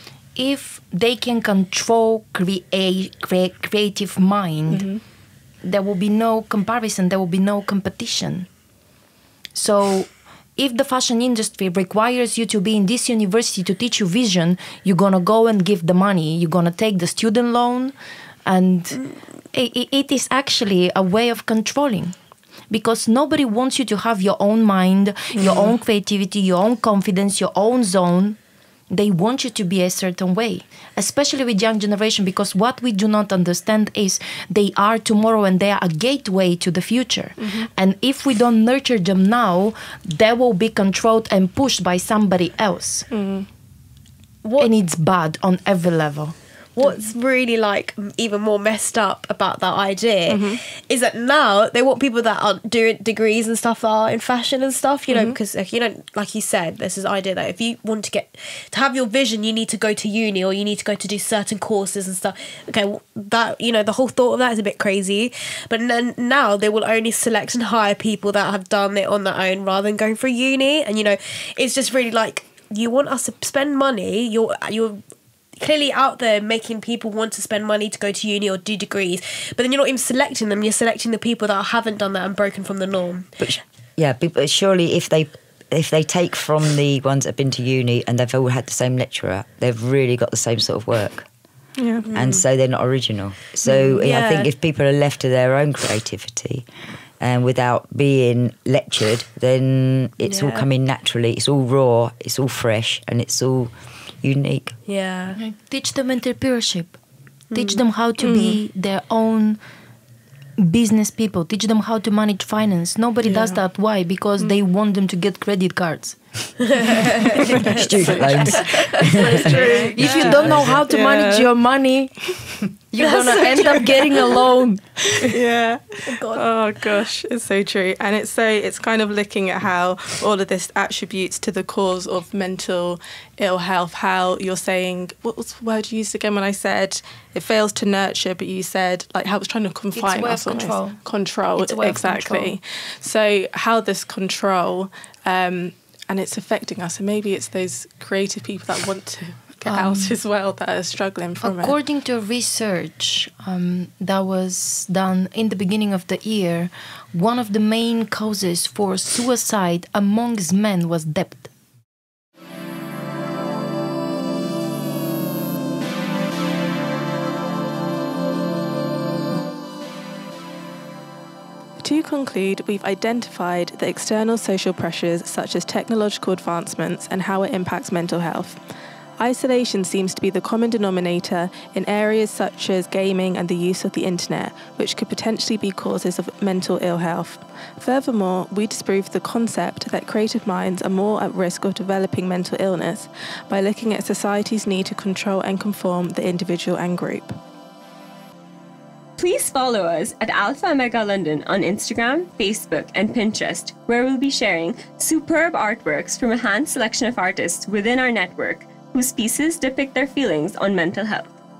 if they can control create, crea- creative mind, mm-hmm. There will be no comparison. There will be no competition. So, if the fashion industry requires you to be in this university to teach you vision, you're gonna go and give the money. You're gonna take the student loan, and i i- it is actually a way of controlling because nobody wants you to have your own mind, your mm. own creativity, your own confidence, your own zone. They want you to be a certain way, especially with young generation, because what we do not understand is they are tomorrow and they are a gateway to the future. Mm-hmm. And if we don't nurture them now, they will be controlled and pushed by somebody else. What- And it's bad on every level. What's really like even more messed up about that idea mm-hmm. is that now they want people that are doing degrees and stuff that are in fashion and stuff, you know, mm-hmm. because if you know, like you said, there's this idea that if you want to get to have your vision, you need to go to uni or you need to go to do certain courses and stuff. Okay, that you know, the whole thought of that is a bit crazy, but then now they will only select and hire people that have done it on their own rather than going for uni, and you know, it's just really like you want us to spend money. You're you're clearly out there making people want to spend money to go to uni or do degrees, but then you're not even selecting them. You're selecting the people that haven't done that and broken from the norm. But yeah, but but surely if they if they take from the ones that have been to uni and they've all had the same lecturer, they've really got the same sort of work. yeah. and so they're not original. So I yeah. think if people are left to their own creativity and without being lectured, then it's all coming naturally. It's all raw. It's all fresh, and it's all unique. Yeah. Teach them entrepreneurship. Mm. Teach them how to mm. be their own business people. Teach them how to manage finance. Nobody does that. Why? Because mm. they want them to get credit cards. Student loans. If you don't know how to manage your money, you're gonna end up getting a loan. yeah. Oh gosh, it's so true, and it's so it's kind of looking at how all of this attributes to the cause of mental ill health. How you're saying what was the word you used again when I said it fails to nurture, but you said like how it's trying to confine way of us control. Control, It's a exactly. control. So how this control, um, and it's affecting us, and maybe it's those creative people that want to get out as well that are struggling from it. According to research um, that was done in the beginning of the year, one of the main causes for suicide amongst men was debt. To conclude, we've identified the external social pressures such as technological advancements and how it impacts mental health. Isolation seems to be the common denominator in areas such as gaming and the use of the internet, which could potentially be causes of mental ill health. Furthermore, we disproved the concept that creative minds are more at risk of developing mental illness by looking at society's need to control and conform the individual and group. Please follow us at Alpha Omega London on Instagram, Facebook, and Pinterest, where we'll be sharing superb artworks from a hand selection of artists within our network whose pieces depict their feelings on mental health.